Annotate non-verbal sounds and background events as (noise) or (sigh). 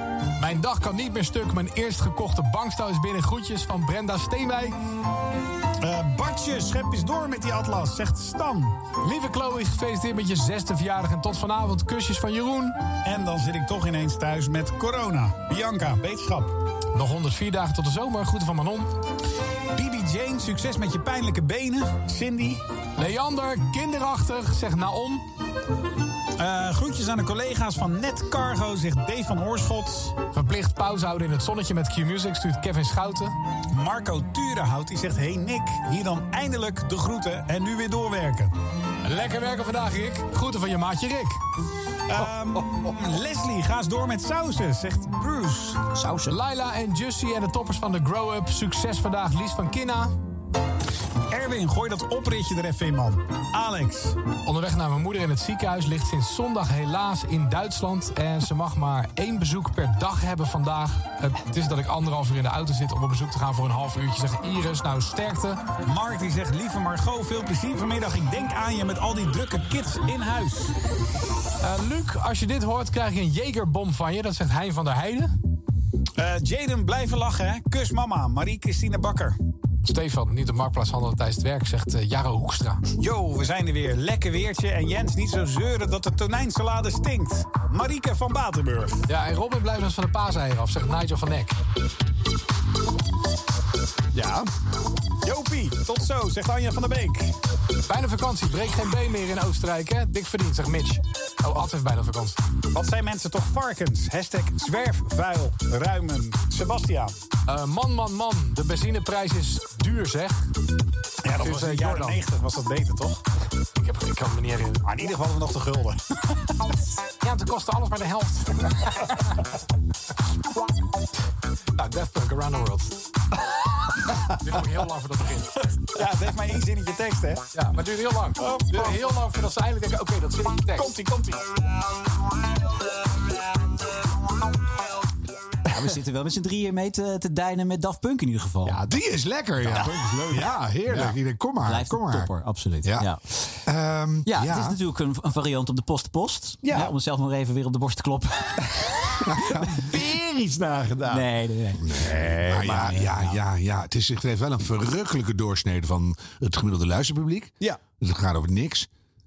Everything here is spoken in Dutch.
Mijn dag kan niet meer stuk. Mijn eerst gekochte bankstouw is binnen. Groetjes van Brenda Steenwijk. Eh, Bartje, schep eens door met die atlas, zegt Stan. Lieve Chloe, gefeliciteerd met je zesde verjaardag. En tot vanavond kusjes van Jeroen. En dan zit ik toch ineens thuis met corona. Bianca, beterschap. Nog 104 dagen tot de zomer. Groeten van Manon. Bibi Jane, succes met je pijnlijke benen. Cindy. Leander, kinderachtig, zegt Naon. Eh, groetjes aan de collega's van Net Cargo, zegt Dave van Oorschot. Verplicht pauze houden in het zonnetje met Q-Music, stuurt Kevin Schouten. Marco Turenhout, die zegt... Hey Nick, hier dan eindelijk de groeten en nu weer doorwerken. Lekker werken vandaag, Rick. Groeten van je maatje Rick. Ehm, Leslie, ga eens door met sausen, zegt Bruce. Sausen. Laila en Jussie en de toppers van de Grow Up. Succes vandaag, Lies van Kinna. Erwin, gooi dat opritje er even in, man. Alex. Onderweg naar mijn moeder in het ziekenhuis ligt sinds zondag helaas in Duitsland. En ze mag maar één bezoek per dag hebben vandaag. Het is dat ik anderhalf uur in de auto zit om op bezoek te gaan voor een half uurtje. Zegt Iris, nou sterkte. Mark die zegt, lieve Margot, veel plezier vanmiddag. Ik denk aan je met al die drukke kids in huis. Eh, Luc, als je dit hoort krijg ik een jegerbom van je. Dat zegt Hein van der Heijden. Eh, Jaden, blijven lachen, hè. Kus mama, Marie-Christine Bakker. Stefan, niet op marktplaats handelen tijdens het werk, zegt eh, Jaro Hoekstra. Yo, we zijn er weer. Lekker weertje. En Jens, niet zo zeuren dat de tonijnsalade stinkt. Marieke van Batenburg. Ja, en Robin blijft eens van de paaseieren af, zegt Nigel van Eck. Ja. Jopie, tot zo, zegt Anja van der Beek. Bijna vakantie, breek geen been meer in Oostenrijk, hè? Dik verdiend, zegt Mitch. Oh, Ad heeft bijna vakantie. Wat zijn mensen toch varkens? Hashtag zwerfvuil ruimen. Sebastiaan. Eh, man, man, man, de benzineprijs is duur, zeg. Ja, dat Dus, was eh, in de jaren Jordan. 90 was dat beter, toch? Ik, heb, ik kan me niet herinneren. Maar in ieder geval nog de gulden. (laughs) Ja, het kostte alles maar de (laughs) helft. nou, Daft Punk, Around the World. (laughs) Dit duurde heel lang voordat het begint. Ja, het heeft maar één zinnetje tekst, hè? Oh, Ja, maar het duurde heel lang. Het duurde heel lang voordat ze eindelijk denken, oké, dat zit in de tekst. Komt-ie, komt-ie. Ja, we zitten wel met z'n drieën mee te, te dijnen met Daft Punk in ieder geval. Ja, die is lekker. Ja, ja heerlijk. Ik denk, kom maar, Blijft kom een maar. topper, absoluut. Ja. Ja. Ehm, Ja, ja. het is natuurlijk een, een variant op de post-post. Ja. Hè, om mezelf maar even weer op de borst te (laughs) kloppen. Weer iets nagedaan. Nee, nee, nee. Nee, maar ja, ja, ja, ja. Het, is, het heeft wel een verrukkelijke doorsnede van het gemiddelde luisterpubliek. Ja. Dus het gaat over niks.